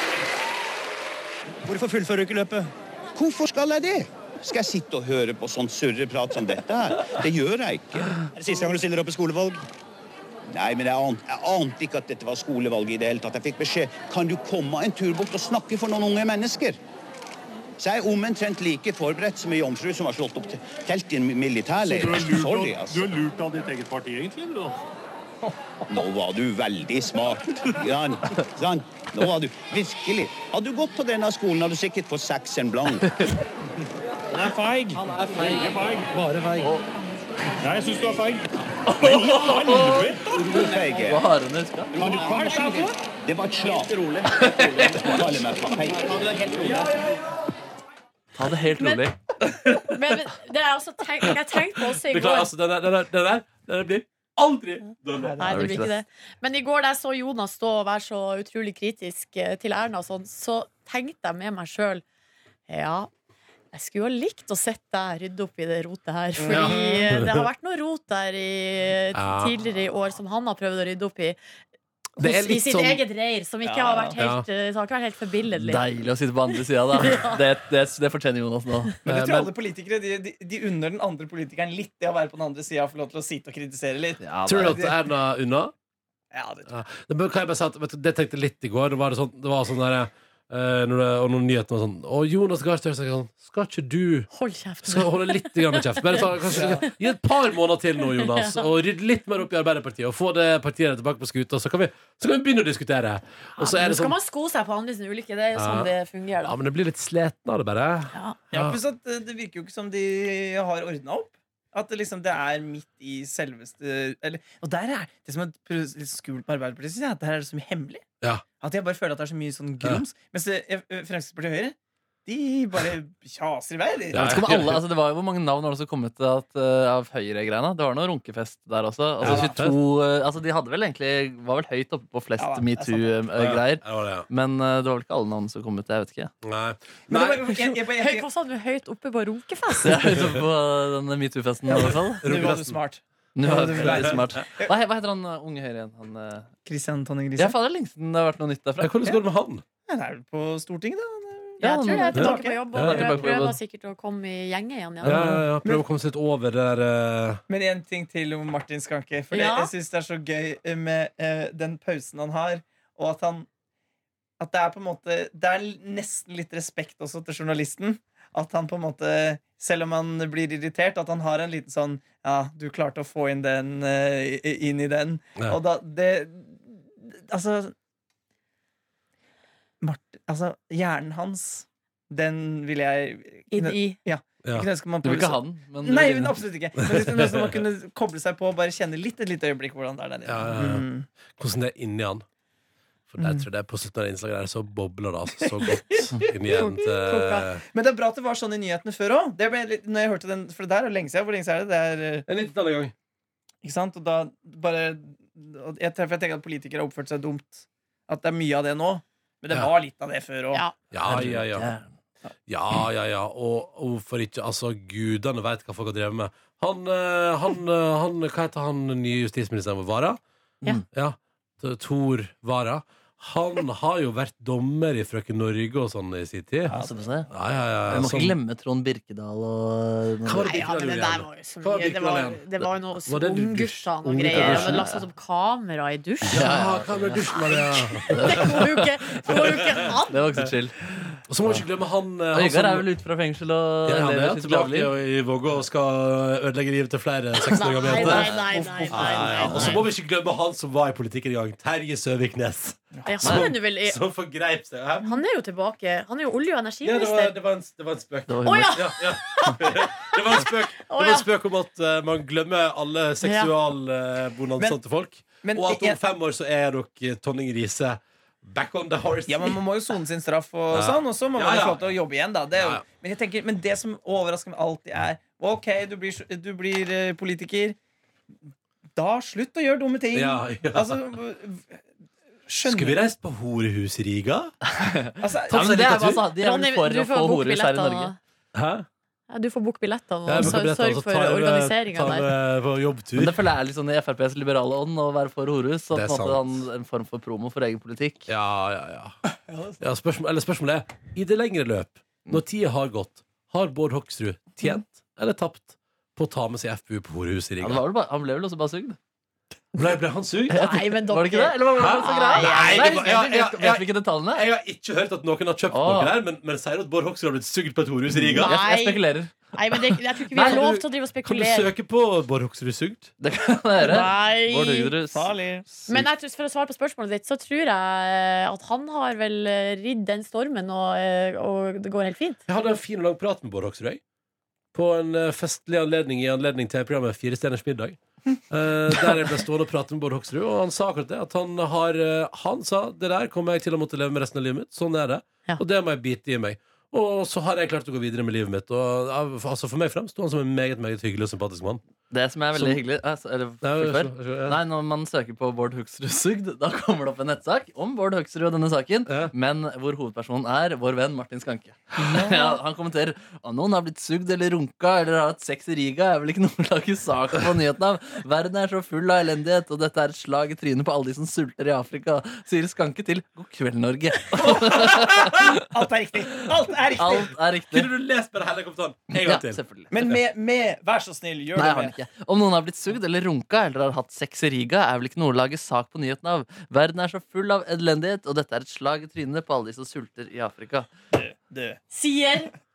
Hvorfor fullfører du ikke løpet? Hvorfor skal jeg det? Skal jeg sitte og høre på sånn surreprat som dette her? Det gjør jeg ikke. Er det siste gang du stiller opp i skolevalg? Nei, men jeg ante, jeg ante ikke at dette var skolevalget i det hele tatt. Jeg fikk beskjed kan du komme en tur bort og snakke for noen unge mennesker. Så jeg er omtrent like forberedt som ei jomfru som har slått opp te- telt i en militærleir. Sorry, altså. lurt av ditt eget parti, egentlig? eller da? Nå var du veldig smart. Jan. Sant? Nå var du virkelig. Hadde du gått på denne skolen, hadde du sikkert fått sekseren blank. Han er feig. Han er feig. feig. Bare vei. Nei, jeg syns du er feig. Feige. Hva har han huska? Det var et slag. Kaller meg for feig. Ta det helt rolig. Men, men det er altså tenk, jeg tenkte også i Beklager, går altså. Det der, det der, det der, det der blir aldri dømt. Nei, det blir ikke det. Men i går da jeg så Jonas stå og være så utrolig kritisk eh, til Erna, og sånn, så tenkte jeg med meg sjøl Ja, jeg skulle jo ha likt å sett deg rydde opp i det rotet her. Fordi eh, det har vært noe rot der i, Ja. tidligere i år som han har prøvd å rydde opp i. Det er Hos, I litt sitt sånn- eget reir, som ikke har vært helt, eh, det har ikke vært helt forbilledlig. Deilig å sitte på andre sida, da. Det, det, det fortjener Jonas nå. Men Eh, jeg tror men- alle politikere de, de, de unner den andre politikeren litt det å være på den andre sida og få lov til å sitte og kritisere litt. Ja, Tror du da. at Erna er unna? Ja, det tror jeg. Ja. Det, bør- kan jeg bare si at, vet du, det tenkte jeg litt i går. Det var sånn, det var sånn der, eh, når det, og noen nyheter var sånn Og Jonas Gahr Støre sa sånn Skal ikke du Hold kjeft. skal holde litt grann kjeft? Bare ta, kanskje, gi et par måneder til nå, Jonas, og rydde litt mer opp i Arbeiderpartiet. Og få det partiet tilbake på skuta, så kan vi, så kan vi begynne å diskutere. Og så Ja, er nå det skal sånn man sko seg på andres ulykke. Det er jo Ja. sånn det fungerer. Ja, Da. men det blir litt sliten av det, bare. Ja. Ja, pluss at eh, det virker jo ikke som de har ordna opp. At det liksom det er midt i selveste eller, Og der er det som er pr- litt skummelt med Arbeiderpartiet, synes jeg, at der er det så mye hemmelig. Ja. At jeg bare føler at det er så mye sånn grums. Mens eh, F- Fremskrittspartiet og Høyre, de bare kjaser i vei. De. Ja. Jeg vet ikke om alle, altså det var jo Hvor mange navn har det også kommet at, eh, av Høyre-greiene? Det var noe runkefest der også. Altså, 22, eh, altså De hadde vel egentlig var vel høyt oppe på flest Ja, det er metoo-greier. Ja, det var det, ja. Men eh, det var vel ikke alle navn som kom ut. Jeg vet ikke. Nei. Men det var- Nei. jeg- jeg- jeg- Høy, jeg- hva sa du? Høyt oppe på runkefest? Det er høyt oppe på denne metoo-festen i hvert fall. Nå var du smart. Nå er det veldig smart. Hva, he- hva heter han eh, unge Høyre igjen? Han, eh, Christian Tonning Grise. ja, fader, det er lenge siden det har vært noe nytt derfra. Ja, Hvordan går det med han? Han er vel på Stortinget, da. Ja, jeg tror jeg er ja. tilbake på jobb Ja, og tilbake på jobb. prøver sikkert å komme i gjenge igjen. Ja, Ja. ja, ja. Prøv å komme seg litt over det der eh, Men én ting til om Martin Skanke. For det- Ja. jeg syns det er så gøy eh, med eh, den pausen han har, og at han At det er på en måte Det er nesten litt respekt også til journalisten. At han på en måte selv om han blir irritert, at han har en liten sånn Ja, du klarte å få inn den eh, i- inn i den. Ja. Og da det Altså Martin, altså, hjernen hans, den vil jeg Inn i Ja. kunne ønske man Du vil ikke produserte- ha den, men du Nei, vil- men absolutt ikke. Men hvis det er noe som man kunne koble seg på og bare kjenne litt et lite øyeblikk hvordan det er der nede. Ja, ja, ja. Mm. hvordan det er inni han. For der tror jeg det er på slutten av det innslaget der så bobler det altså så godt inni en eh, til Men det er bra at det var sånn i nyhetene før òg. Når jeg hørte den, for det der er lenge siden. Hvor lenge siden er det? det er, En liten gang. eh, ikke sant? Og da bare og jeg, tenker- for jeg tenker at politikere har oppført seg dumt. At det er mye av det nå. Men det Ja. var litt av det før òg. Ja. Ja, ja, ja. Ja, ja, ja. Og hvorfor ikke? Altså, gudene veit hva folk har drevet med. Han, eh, han, eh, Mm. han Hva heter han nye justisministeren vår? Vara? Ja. ja. T- Tor Vara. Han har jo vært dommer i Frøken Norge og sånn i sin tid. Ja, såpass det. Ja, ja, ja, Vi må ikke sånn- glemme Trond Birkedal og Hva var det Nei, ja, men det der var jo så Hva var mye. det Det var, Birkeland? det var jo noe Var det du- ungdusjer og noe ungdusjer? greier. Han hadde lagt seg som kamera i dusjen. Ja, kamera i dusjen var det, ja. det går jo ikke, det går jo ikke an! Det var ikke så chill. Og så må vi ikke glemme han eh, han Øygard som- er vel ute fra fengsel og Ja, han lever er sitt glade tilbake liv. i Vågå og skal ødelegge livet til flere 16 år gamle Nei, jenter. nei, nei, nei, nei, Ja, ja. Og så må vi ikke glemme han som var i politikken i gang. Terje Søviknes. Ja, han, er Som, jo vel, i- som forgreip seg. Hæ? han er jo tilbake. Han er jo olje- og Ja, det var, energiminister. det var, en, det var en spøk. var humor. Å, ja! ja. Det var en spøk, det var en spøk om at eh, man glemmer alle seksualbonanzaene til folk. men og at om jeg- fem år så er dere eh, Tonning Riise back on the horse. Ja, men Man må jo sone sin straff, og Ja. sånn Og så må Ja, man jo ja. få lov til å jobbe igjen. da det, er jo- Ja, ja. Men jeg tenker, men det som overrasker meg alltid, er OK, du blir, så- du blir eh, politiker. Da slutt å gjøre dumme ting. Ja, ja. Altså, skjønner Skulle vi reist på horehus i Riga? altså, Ja, men det er, altså, de er Ronny, vel for du å får få booke horehus her i billetter Norge. nå. Hæ? Ja, du får booke billettene Ja, og men sor- billetter, sørg altså, for tar vi- organiseringa tar der. vi På jobbtur. Men det føler jeg er litt sånn i FrPs liberale ånd å være for horehus. Så Det på er en måte han, en form for promo for egen politikk. Ja, ja, ja. ja spørsmål, eller spørsmålet er I det lengre løp, når tida har gått, har Bård Hoksrud tjent eller tapt på å ta med seg FPU på horehuset i Ja, Riga? det var vel bare, han ble vel også bare sugd? Ble, ble han sugd? Nei, men Var det ikke det? dere Eller var det Hæ? så Nei, greit? det var- jeg ja, husker ja, ikke- ja. jeg husker ikke detaljene. Jeg har ikke hørt at noen har kjøpt Åh. noe der, men, men sier du at Bård Hoksrud har blitt sugd på et horehus i Riga? Jeg, jeg Nei. spekulerer. Nei, men det, jeg tror ikke vi Nei, har lov du- til å drive og Kan du spekulere. søke på Bård Hoksrud sugd? Det kan være. Bård Nei! Hugdrus. Farlig. Men jeg tror, for å svare på spørsmålet ditt, så tror jeg at han har vel eh, ridd den stormen, og, eh, og det går helt fint. Jeg hadde en fin og lang prat med Bård Hoksrud, jeg. På en eh, festlig anledning i anledning til programmet Fire stjerners middag. Eh, der jeg ble stående og prate med Bård Hoksrud, og han sa akkurat det. At han har eh, Han sa det der kommer jeg til å måtte leve med resten av livet mitt. Sånn er det. Ja. Og det må jeg bite i meg. Og så har jeg klart å gå videre med livet mitt. Og ja, for- altså, For meg fremsto han som en meget meget hyggelig og sympatisk mann. Det som er veldig Som- hyggelig eh, så- eller, Nei, fullfør. jeg skjønner, jeg skjønner, ja. Nei, Når man søker på Bård Hoksrud sugd, da kommer det opp en nettsak om Bård Hoksrud og denne saken, Ja. men hvor hovedpersonen er vår venn Martin Skanke. Ja, han kommenterer at noen har blitt sugd eller runka eller har hatt sex i Riga. er vel ikke noe å lage sak på nyheten av. Verden er så full av elendighet, og dette er et slag i trynet på alle de som sulter i Afrika, sier Skanke til God kveld, Norge. Alt er riktig! Alt er riktig! Alt er riktig. Kunne du lest med det hele kommentaren en Ja, gang til? selvfølgelig. Men med, med Vær så snill, gjør Nei, jeg det har med. den ikke. Om noen har blitt sugd eller runka eller har hatt sex i Riga, er vel ikke noe å lage sak på nyheten av. Verden er så full av elendighet, og dette er et slag i trynet på alle de som sulter i Afrika. Død. Sier